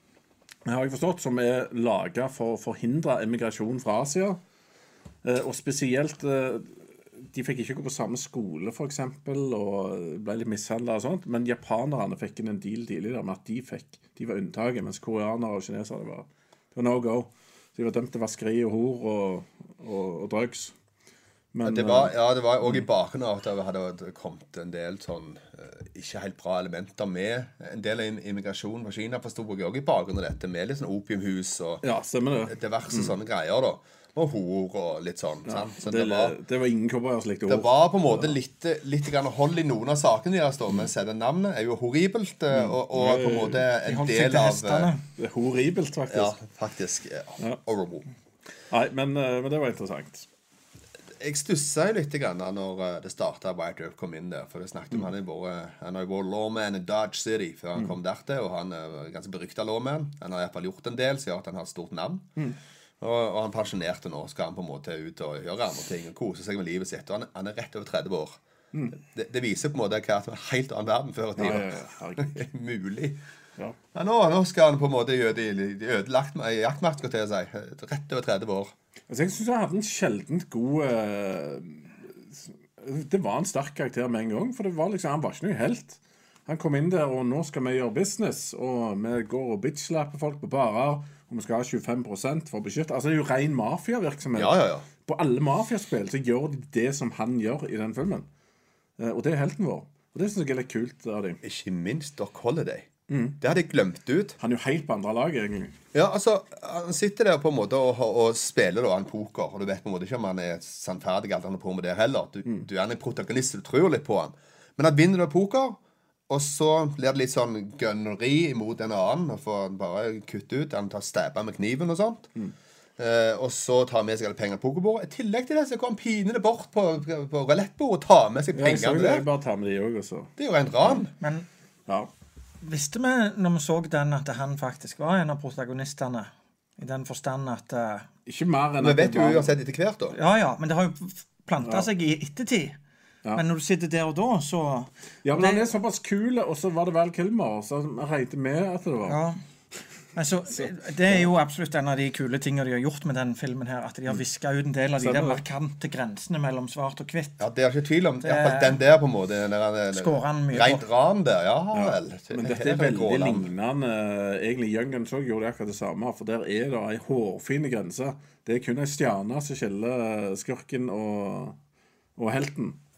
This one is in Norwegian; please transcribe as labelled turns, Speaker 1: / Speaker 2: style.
Speaker 1: har jeg forstått, som er laga for å forhindre emigrasjon fra Asia. Eh, og spesielt eh, De fikk ikke gå på samme skole, f.eks., og ble litt mishandla og sånt. Men japanerne fikk inn en deal tidligere med at de fikk De var unntaket, mens koreanere og kinesere det var, det var no go. Så de var dømt til vaskeri og hor og, og, og drugs. Men,
Speaker 2: Det var, ja, det var òg i bakgrunnen av at det hadde kommet en del sånn eh, ikke helt bra elementer med. En del av immigrasjonen fra Kina forsto jeg òg i bakgrunnen av dette, med litt sånn opiumhus og
Speaker 1: Ja, det.
Speaker 2: diverse sånne greier, da. Og hor og litt sånn. sant? Så
Speaker 1: Det,
Speaker 2: det, var,
Speaker 1: det var ingen cowboyer som likte
Speaker 2: det var på en måte litt, litt grann hold i noen av sakene deres, da, men selve navnet er jo horribelt, eh, og, og på en måte en
Speaker 3: de
Speaker 2: del av
Speaker 3: hestene.
Speaker 2: eh,
Speaker 1: Det er horribelt, faktisk.
Speaker 2: Ja, faktisk. Ja, horrible.
Speaker 1: Nei, men, eh, men det var interessant.
Speaker 2: Jeg stussa jo litt grann når eh, det starta White Earp kom inn der. For det snakket om han, har vært- han har vært lawman i Dodge City før han kom dertil. Og han er ganske berykta lawman. Han har iallfall gjort en del som gjør at han har et stort navn. Og, og han pensjonerte nå. Skal han på en måte ut og gjøre andre ting og kose seg med livet sitt. Og han, han er rett over 30 år. Det, det viser på en måte hva var en helt annen verden før i tida.
Speaker 1: ja, ja, ja,
Speaker 2: Mulig.
Speaker 1: Ja.
Speaker 2: Ja, nå, nå skal han på en måte gjøre det de ødelagt med jaktmakt, til å si. Rett over 30 år.
Speaker 1: Altså, jeg syns han hadde en sjeldent god eh, Det var en sterk karakter med en gang. For det var liksom, han var ikke noe helt. Han kom inn der, og nå skal vi gjøre business. Og vi går og bitchlapper folk på barer. Og vi skal ha 25 for å beskytte Altså, det er jo ren mafiavirksomhet.
Speaker 2: Ja, ja, ja.
Speaker 1: På alle mafiaspill så gjør de det som han gjør i den filmen. Eh, og det er helten vår. Og det syns jeg er litt kult av dem.
Speaker 2: Ikke minst Doc Holiday. Det hadde jeg glemt ut.
Speaker 1: Han er jo helt på andre lag, egentlig.
Speaker 2: Ja, altså, Han sitter der på en måte og, og spiller da en poker, og du vet på en måte ikke om han er sannferdig alt han er på med det heller. Du, du er en protagonist, du tror litt på han. Men han vinner da poker, og så blir det litt sånn gønneri imot en annen. Og får han bare kutte ut. Han tar stabba med kniven og sånt. Eh, og så tar han med seg alle pengene på pokerbordet. I tillegg til det så går han pinlig bort på, på roulettebordet og tar med seg
Speaker 1: Ja, jeg så
Speaker 2: pengene
Speaker 1: det. Jeg bare tar med de også, også.
Speaker 2: Det er jo rent ran.
Speaker 3: Men
Speaker 1: Ja.
Speaker 3: Visste vi når vi så den, at han faktisk var en av protagonistene? I den forstand at uh,
Speaker 1: Ikke mer enn
Speaker 2: Vi vet jo uansett etter hvert, da.
Speaker 3: Ja ja, men det har jo planta seg i ettertid.
Speaker 1: Ja.
Speaker 3: Men når du sitter der og da, så
Speaker 1: Ja, men
Speaker 3: det-
Speaker 1: han er såpass kul, og så var det Val Kilmer, så regnet med at det var
Speaker 3: Ja. Altså, det er jo absolutt en av de kule tingene de har gjort med den filmen. her, At de har viska ut en del av de der markante grensene mellom svart og hvitt.
Speaker 2: Ja, Det er ikke tvil om. I hvert fall den der, på en måte. Den der, den,
Speaker 3: mye
Speaker 2: Rent ran der, ja vel.
Speaker 1: Men dette er veldig lignende. Egentlig Young Guns òg gjorde akkurat det samme. For der er det ei hårfin grense. Det er kun ei stjerne som skiller skurken og, og helten.